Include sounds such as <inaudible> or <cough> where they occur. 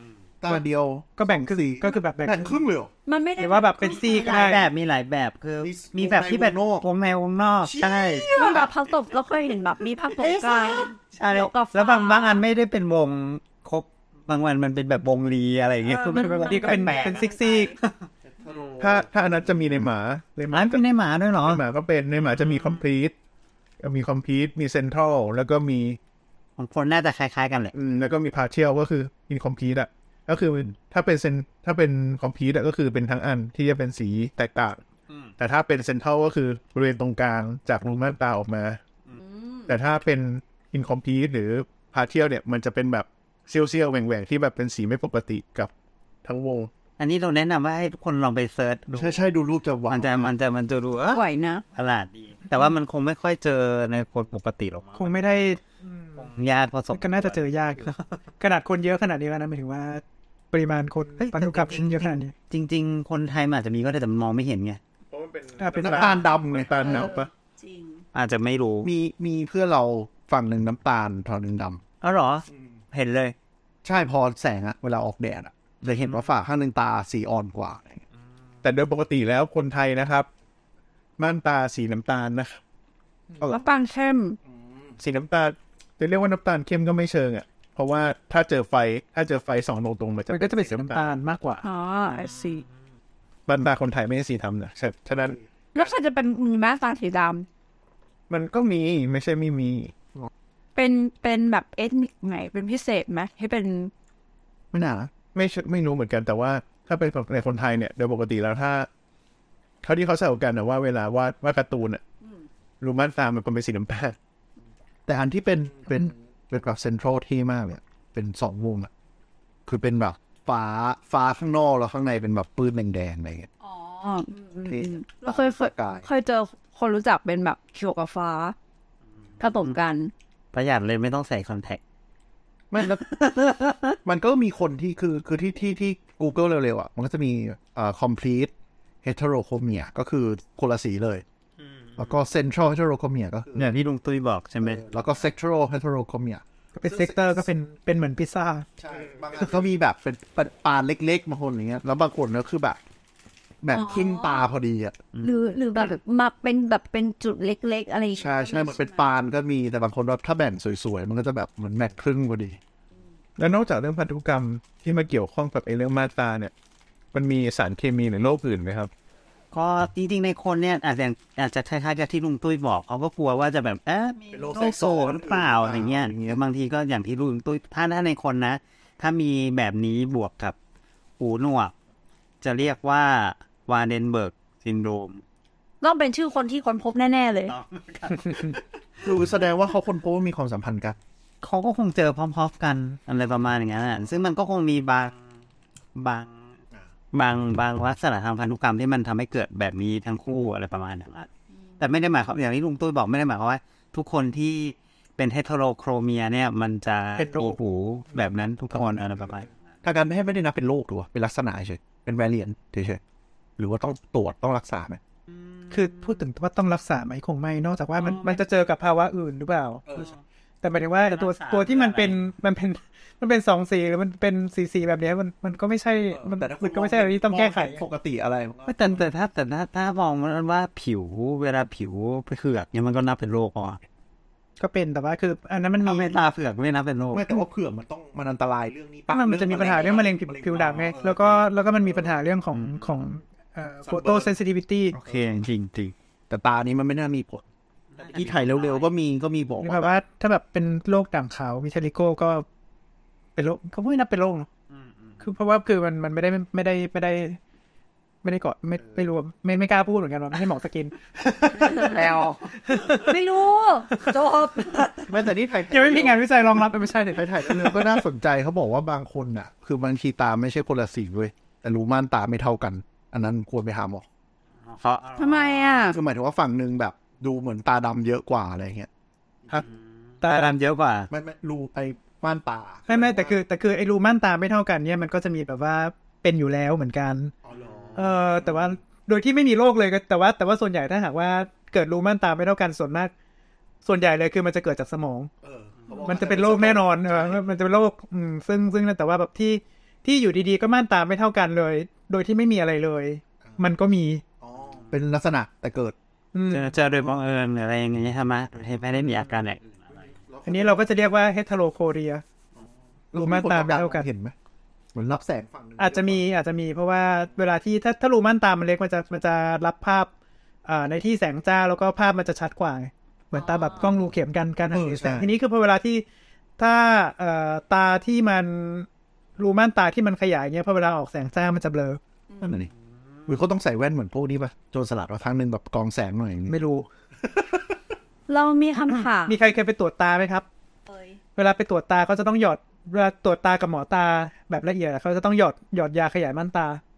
ตาเดียว ก็แบ่งครึ่งก็คือแบบแบ่ง แบ่งครึ่งเลยเหรอ มันไม่ได้ หรือว่าแบบเป็นซี่ก็ หลา ได้ ยแบบมีหลายแบบคือ มี มีแบบที่แบบ วงในวงนอก วงในวงนอกใช่ มันแบบพับตบเราเคยเห็นแบบมีพับตบกลาง ใช่ แล้วก็ฟ้า แล้วบางบางอันไม่ได้เป็นวงครบบางวันมันเป็นแบบวงรีอะไรอย่างเงี้ยคือมัน บางทีก็เป็น แปลก เป็นซิกซี่ ถ้าถ้าอันนั้นจะมีในหมาในห ๆ มา ร้านเป็นในหมาด้วยเหรอ ในหมาก็เป็นในหมาจะมีคอมพลีทมีคอมพลีทมีเซนทรัลแล้วก็มี ของคนน่าจะคล้ายๆกันแหละ อืมแล้วก็มีพาเชียลก็คืออินคอมพลีทอ่ะก็คือถ้าเป็นเซนถ้าเป็นคอมพลีทอ่ะก็คือเป็นทั้งอันที่จะเป็นสีแตกต่าง แต่ถ้าเป็นเซนทรัลก็คือบริเวณตรงกลางจากรูม่านตาออกมา แต่ถ้าเป็นอินคอมพลีทหรือพาเชียลเนี่ยมันจะเป็นแบบเซียวเซียวๆแหว่งแหว่งๆที่แบบเป็นสีไม่ปกติกับทั้งวง อันนี้เราแนะนำว่าให้ทุกคนลองไปเซิร์ชดู ใช่ใช่ดูรูปจะวา มัน ง จะมันจะมันจะรู้เออ ไหวนะ ประหลาดดี แต่ว่ามันคงไม่ค่อยเจอในคนปกติหรอก คงไม่ได้ ยากพอสม ก็น่าจะเจอยากอยู่ขนาดคนเยอะขนาดนี้แล้วนะหมายถึงว่า ปริมาณคนปริมาณกับชิ้นเยอะขนาดนี้ จริง ๆ คนไทยมันอาจจะมีก็ได้แต่มันมองไม่เห็นไง เพราะมันเป็น อ่ะเป็น น้ำตาลดำไง น้ำตาลหนาวปะ จริง อาจจะไม่รู้ มีมีเพื่อนเราฝั่งหนึ่งน้ำตาลฝั่งหนึ่งดำ อ๋อเหรอเห็นเลย ใช่พอแสงอะเวลาออกแดดอะจะเห็นว่าฝ่าข้างหนึ่งตาสีอ่อนกว่า แต่โดยปกติแล้วคนไทยนะครับ ม่านตาสีน้ำตาลนะครับ แล้วปางเข้ม สีน้ำตาลจะเรียกว่าน้ำตาลเข้มก็ไม่เชิงอะ่ะ เพราะว่าถ้าเจอไฟถ้าเจอไฟสองตรงๆมันจะ มันก็จะเป็นสีน้ำตาลมากกว่า อ๋อไอซี ม่านตาคนไทยไม่ใช่สีดำนะใช่ฉะนั้น แล้วใครจะเป็นมีแม่ตาสีด มันก็มีไม่ใช่ไม่มี ำเป็นเป็นแบบเอทนิกไหนเป็นพิเศษไหมให้เป็น ไม่น่านะ ไม่ใช่ไม่รู้เหมือนกันแต่ว่าถ้าเป็นในคนไทยเนี่ย โดยปกติแล้วถ้าเท่าที่เขาใส่กันนะว่าเวลาวาดวาดการ์ตูนอะรูม่านตามันเป็นสีน้ำตาล แต่อันที่เป็นเป็นเป็นแบบเซ็นทรัลที่มากเลยอะเป็นสองวงอะคือเป็นแบบฟ้าฟ้าข้างนอกแล้วข้างในเป็นแบบปื้นแดงๆอะไรเงี้ย อ๋ออืมอืมเราเคยเคย กาย เคยเจอคนรู้จักเป็นแบบเขียวกับฟ้าผสมกัน ประหยัดเลยไม่ต้องใส่คอนแทค ไม่ <laughs> แล้ว มันก็มีคนที่คือคือที่ที่ที่ Google เร็วๆอ่ะ มันก็จะมีเอ่อ complete heterochromia ก็คือคนละสีเลย แล้วก็ central heterochromia ก็คือ เนี่ยที่ลุงตุ้ยบอกใช่ไหม แล้วก็ sectoral heterochromia ก็เป็นเซกเตอร์ก็เป็นเป็นเหมือนพิซซ่า ใช่บางอันก็มีแบบเป็นปลาเล็กๆบางคนอย่างเงี้ย แล้วบางคนก็คือแบบ แบบ อ๋อ ขึ้นปลาพอดีอ่ะ หรือหรือแบบมาเป็นแบบเป็นจุดเล็ก ๆ อะไรอย่างเงี้ย ใช่ใช่มันเป็นปลาก็มีแต่บางคนแบบถ้าแบ่งสวยๆ มันก็จะแบบเหมือนแมทครึ่งพอดี แล้วนอกจากเรื่องพันธุกรรมที่มาเกี่ยวข้องกับไอ้เรื่องม่านตาเนี่ย มันมีสารเคมีหรือโรคอื่นไหมครับ ก็จริงๆในคนเนี่ยอาจจะอาจจะคล้ายๆกับที่ลุงตุ้ยบอกเขาก็กลัวว่าจะแบบเอ๊ะมี เป็น โร โร ค ค โซหรือเปล่า หรือ อะ อเปล่า ไรเงี้ยบางทีก็อย่างที่ลุงตุ้ยถ้าถ้าในคนนะ ถ้ามีแบบนี้บวกกับหูหนวก จะเรียกว่าวาเดนเบิร์กซินโดรม ต้องเป็นชื่อคนที่ค้นพบแน่ๆเลย คือแสดงว่าเขาคนพบว่ามีความสัมพันธ์กัน เขาก็คงเจอพร้อมๆกันอะไรประมาณอย่างนั้นอะซึ่งมันก็คงมีบางบางบางบางลักษณะทางพันธุกรรมที่มันทำให้เกิดแบบนี้ทั้งคู่อะไรประมาณนั้นอะแต่ไม่ได้หมายความอย่างที่ลุงตุ้ยบอกไม่ได้หมายความว่า ทุกคนที่เป็นเฮ t โรโครเมียเนี่ย มันจะ เป็นโรค โอ้โหแบบนั้นทุกคนอะไรประมาณนั้น ทางการแพทย์ไม่ได้นับเป็นโรคหรือวะเป็นลักษณะเฉยเป็นแวเรียนเฉยๆหรือว่าต้องตรวจต้องรักษาไหม คือพูดถึงว่าต้องรักษาไหมคงไม่ นอกจากว่ามันมันจะเจอกับภาวะอื่นหรือเปล่า แต่หมายถึงว่าตัวตัวที่มันเป็นมันเป็นมันเป็นสองสีหรือมันเป็นสีสีแบบเนี้ยมันมันก็ไม่ใช่มันมันก็ไม่ใช่อะไรที่ต้องแก้ไข ปกติอะไร ไม่แต่แต่ถ้าแต่ถ้าถ้ามองว่าผิวเวลาผิวเผือกเนี่ยมันก็นับเป็นโรคอ่ะ ก็เป็นแต่ว่าคืออันนั้นมัน เอา มี ไม่ตาเผือกไม่นับเป็นโรค ไม่แต่ว่าเผื่อมันต้องมันอันตรายเรื่องนี้ปะ มันมันจะมีปัญหาเรื่องมะเร็งผิวผิวหนังไงแล้วก็แล้วก็มันมีปัญหาเรื่องของของเอ่อโฟโตเซนซิทิวิตี้ โอเคจริงจริง แต่ตานี้มันไม่น่ามีผล ๆ อีถ่ายเร็วๆ ก็มีก็มีบอก หรือ ว่า แบบว่าถ้าแบบเป็นโรคด่างขาววิเทลิโกก็ เป็นโรคเขาไม่นับเป็นโรคเนอะคือเพราะว่าคือมันมันไม่ได้ไม่ได้ไม่ได้ ไม่ได้เกาะไม่ไม่รู้อะไม่ไม่กล้าพูดเหมือนกันว่าไม่ให้หมอส <laughs> กิน แล้ว ไม่รู้ จบ แม้แต่นี่ถ่าย ยังไม่มีงานวิจัยรองรับไม่ใช่เด็ด ถ่ายๆเร็วๆก็น่าสนใจเขาบอกว่าบางคนน่ะ คือบางทีตาไม่ใช่คนละสีเว้ยแต่รูม่านตาไม่เท่ากัน อันนั้นควรไปหาหมอ เพราะ ทำไมอ่ะ คือหมายถึงว่าฝั่งหนึ่งแบบดูเหมือนตาดำเยอะกว่าอะไรเงี้ย ตาดำเยอะกว่า ไม่ไม่รูไอ้ม่านตา ไม่ไม่แต่คือแต่คือไอ้รูม่านตาไม่เท่ากันเนี่ยมันก็จะมีแบบว่าเป็นอยู่แล้วเหมือนกัน เออแต่ว่าโดยที่ไม่มีโรคเลยก็แต่ว่า แต่ว่าส่วนใหญ่ถ้าหากว่าเกิดรูม่านตาไม่เท่ากันส่วนมาก ส่วนใหญ่เลยคือมันจะเกิดจากสมอง มันจะเป็นโรคแน่นอนเออมันจะเป็นโรคอืมซึ่งซึ่งแต่ว่าแบบที่ที่อยู่ดีๆก็ม่านตาไม่เท่ากันเลย โดยที่ไม่มีอะไรเลย มันก็มี เป็นลักษณะแต่เกิด อืม เจอเจอโดยบังเอิญหรืออะไรอย่างเงี้ยใช่ไหมโดยที่ไม่ได้มีอาการอะไร อันนี้เราก็จะเรียกว่าเฮตโรโคเรีย รูม่านตาไม่เท่ากัน เห็นไหมเหมือนรับแสงฝั่งหนึ่ง อาจจะมีอาจจะมีเพราะว่าเวลาที่ถ้าถ้ารูม่านตามันเล็กมันจะมันจะรับภาพอ่าในที่แสงจ้าแล้วก็ภาพมันจะชัดกว่าไงเหมือนตาแบบกล้องรูเข็มกันการหักเหแสงทีนี้คือพอเวลาที่ถ้าเอ่อตาที่มันรูม่านตาที่มันขยายเงี้ยพอเวลาออกแสงจ้ามันจะเบลอ นั่นน่ะนี่หรือเขาต้องใส่แว่นเหมือนพวกนี้ป่ะโจรสลัดว่าครั้งหนึ่งแบบกรองแสงหน่อยอย่างนี้ ไม่รู้ เรามีคำถาม มีใครเคยไปตรวจตาไหมครับ เวลาไปตรวจตาเขาจะต้องหยอดเวลาตรวจตากับหมอตาแบบละเอียดอะเขาจะต้องหยอดหยอดยาขยายม่านตา